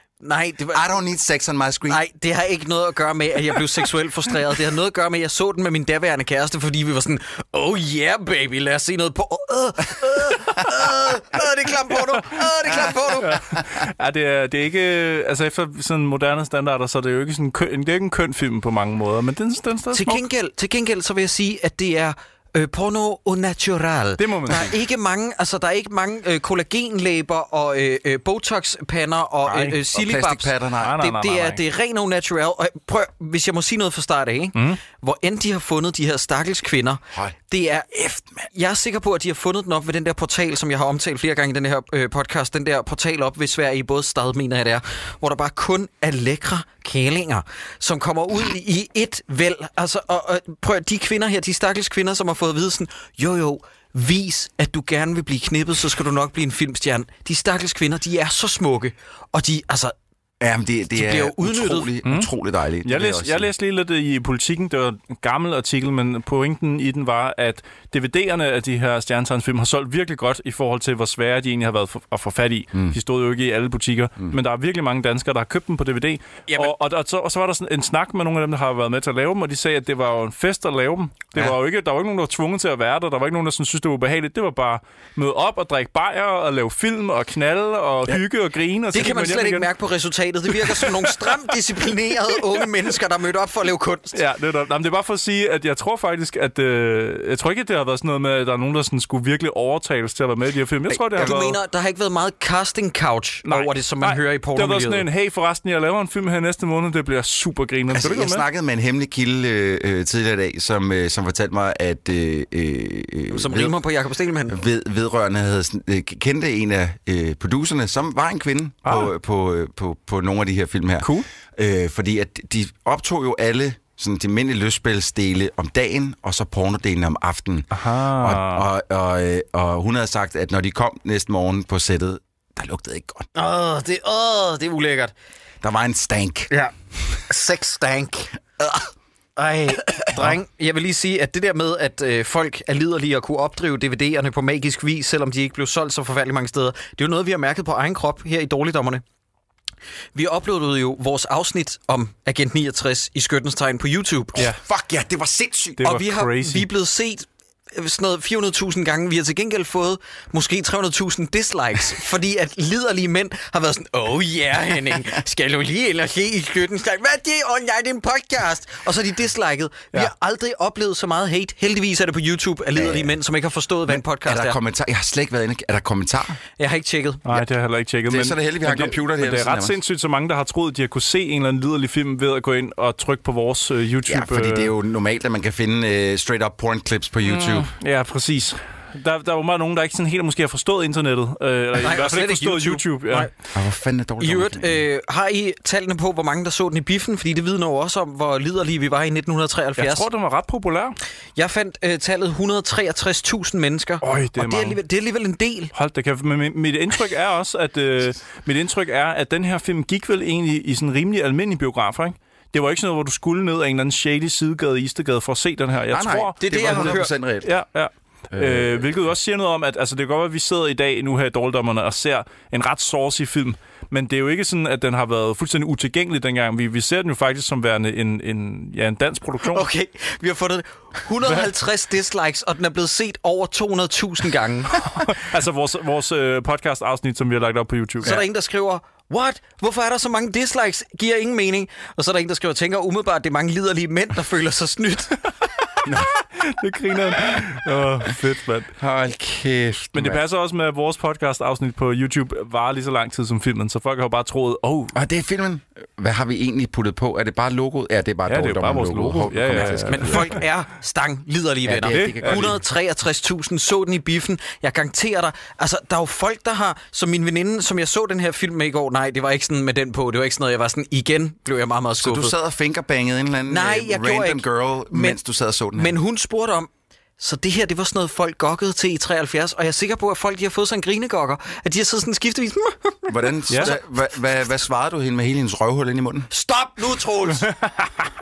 Nej, det var... I don't need sex on my screen. Nej, det har ikke noget at gøre med, at jeg blev seksuelt frustreret. Det har noget at gøre med, at jeg så den med min daværende kæreste, fordi vi var sådan, oh yeah baby, lad os se noget på. Øh, øh, øh, øh, det er klam på nu. Øh, det er klam på nu. Ja, det er, det er ikke... Altså, efter sådan moderne standarder, så er det jo ikke sådan en køn, det er ikke en køn film på mange måder, men den, den er stadig Til smuk. gengæld, til gengæld så vil jeg sige, at det er øh, porno au natural. Det må man der er sige. ikke mange, altså der er ikke mange øh, kollagenlæber og øh, øh, botoxpander og Nej, øh, øh, og silibabs. plastikpatter, nej. Nej, nej, det, nej, det, nej, er, nej. det er ren au natural. Og prøv, hvis jeg må sige noget fra start af, ikke? Mm. hvor end de har fundet de her stakkels kvinder, Hold det er efter, Jeg er sikker på, at de har fundet den op ved den der portal, som jeg har omtalt flere gange i den her øh, podcast, den der portal op ved Sverige i både stad, mener jeg det er, hvor der bare kun er lækre kælinger, som kommer ud i et væld. Altså, og, og prøv at- de kvinder her, de stakkels kvinder, som har fået at vide sådan, jo jo, vis, at du gerne vil blive knippet, så skal du nok blive en filmstjerne. De stakkels kvinder, de er så smukke, og de, altså, Ja, men det, det De er bliver jo udnyttet. utrolig, mm. utrolig dejligt. Det Jeg vil også læste, jeg sige. læste lige lidt øh, i politikken, det var en gammel artikel, men pointen i den var, at DVD'erne af de her stjernetegnsfilm har solgt virkelig godt i forhold til, hvor svære de egentlig har været for, at få fat i. Mm. De stod jo ikke i alle butikker, mm. men der er virkelig mange danskere, der har købt dem på DVD. Jamen. Og, og, og, så, og så var der sådan en snak med nogle af dem, der har været med til at lave dem, og de sagde, at det var jo en fest at lave dem. Det Ja. ja. var jo ikke, der var ikke nogen, der var tvunget til at være der, der var ikke nogen, der sådan, synes, det var ubehageligt. Det var bare møde op og drikke bajer og lave film og knalde og ja. hygge og grine. Og så Det kan gik man hjem slet ikke igen. mærke på resultatet. Det virker som nogle stramt disciplinerede unge mennesker, der mødte op for at lave kunst. Ja, det er, der. Nej, men det er bare for at sige, at jeg tror faktisk, at... Øh, jeg tror ikke, at det har været sådan noget med, at der er nogen, der sådan skulle virkelig overtales til at være med i de her film. Jeg tror, det har Du været... mener, der har ikke været meget casting couch Nej. over det, som man nej, hører i Det har været sådan en, pornomiljøet? hey, forresten, jeg laver en film her næste måned, det bliver super griner. Altså, Altså, jeg du ikke være med? snakkede med en hemmelig kilde øh, øh, tidligere i dag, som, øh, som fortalte mig, at øh, øh, Som ved, rimer på Jakob Stelmann. ved, vedrørende havde, sådan, øh, kendte en af øh, producerne, som var en kvinde ah. på, på, øh, på, på nogle af de her film her. Cool. Øh, fordi at de optog jo alle sådan de almindelige løsspilsdele om dagen, og så pornodelen om aftenen. Aha. Og, og, og, øh, og hun havde sagt, at når de kom næste morgen på sættet, der lugtede ikke godt. Åh, det, åh, det er ulækkert. Der var en stank. Ja. Sex stank. Ej, dreng. Jeg vil lige sige, at det der med, at øh, folk er liderlige og kunne opdrive DVD'erne på magisk vis, selvom de ikke blev solgt så forfærdeligt mange steder, det er jo noget, vi har mærket på egen krop her i Dårligdommerne. Vi uploadede jo vores afsnit om Agent 69 i skyttens tegn på YouTube. Ja. Fuck ja, det var sindssygt. Det var og vi, har, crazy. vi er blevet set øh, sådan noget 400.000 gange. Vi har til gengæld fået måske 300.000 dislikes, fordi at liderlige mænd har været sådan, oh yeah, Henning, skal du lige ind og se i skytten? Hvad er det? Åh oh, nej, det er en podcast. Og så er de disliket. Ja. Vi har aldrig oplevet så meget hate. Heldigvis er det på YouTube af liderlige mænd, som ikke har forstået, hvad en podcast Er er. der kommentarer? Jeg har slet ikke været inde. Er der kommentarer? Jeg har ikke tjekket. Nej, det har jeg heller ikke tjekket. Det er så det heldige, vi har en det- computer, det men er det sådan er her. ret sindssygt, så mange, der har troet, de har kunne se en eller anden liderlig film ved at gå ind og trykke på vores øh, YouTube. Ja, fordi øh, det er jo normalt, at man kan finde øh, straight up porn clips på YouTube. Mm. øh, Ja, præcis. Der, der er jo meget nogen, der ikke sådan helt måske har forstået internettet. Øh, eller og i hvert slet fald ikke ikke forstået YouTube. YouTube. ja. Nej. Og hvor fanden er dårligt? I øvrigt, øh, har I tallene på, hvor mange der så den i biffen? Fordi det vidner jo også om, hvor liderlige vi var i 1973. Jeg tror, den var ret populær. Jeg fandt øh, tallet 163.000 mennesker. Øj, det er og det er, mange. alligevel, det er alligevel en del. Hold da kæft, men mit- mit indtryk er også, at, øh, mit indtryk er, at den her film gik vel egentlig i sådan rimelig almindelig biografer, ikke? Det var ikke sådan noget, hvor du skulle ned ad en eller anden shady sidegade i Istegade for at se den her. Jeg nej, nej, tror, det er det, var jeg har hørt. 100% reelt. Ja, ja. Øh, hvilket jo også siger noget om, at altså, det kan godt være, at vi sidder i dag nu her i Dårligdommerne og ser en ret saucy film, men det er jo ikke sådan, at den har været fuldstændig utilgængelig dengang. Vi, vi ser den jo faktisk som værende en, en, ja, en dansk produktion. Okay, vi har fundet 150 dislikes, og den er blevet set over 200.000 gange. altså vores, vores øh, podcast-afsnit, som vi har lagt op på YouTube. Så er der en, der skriver, What? Hvorfor er der så mange dislikes? Giver ingen mening. Og så er der en, der skriver, tænker umiddelbart, det er mange liderlige mænd, der føler sig snydt. det griner han. Åh, fedt, mand. Hold kæft, Men det passer også med, at vores podcast-afsnit på YouTube varer lige så lang tid som filmen, så folk har jo bare troet, oh, Og Ah, det er filmen. Hvad har vi egentlig puttet på? Er det bare logoet? Ja, det er bare Ja, det er jo dårligt, bare dårligt vores logo. Hov, Ja, kom ja, her til at ja. skrive. Men folk er stang liderlige Ja, venner. det- det kan godt lide. 163.000 så den i biffen. Jeg garanterer dig. Altså, der er jo folk, der har... Som min veninde, som jeg så den her film med i går. Nej, det var ikke sådan med den på. Det var ikke sådan noget, jeg var sådan... Igen blev jeg meget, meget Så skuffet. du sad og fingerbangede en eller anden Nej, øh, jeg gjorde random ikke. girl, Men- mens du sad og så den her. Men hun spurgte om, så det her, det var sådan noget, folk gokkede til i 73, og jeg er sikker på, at folk de har fået sådan en grinegokker, at de har siddet sådan skiftevis. Hvordan, Ja. ja. hvad, hvad, hvad svarede du hende med hele hendes røvhul ind i munden? Stop nu, Troels!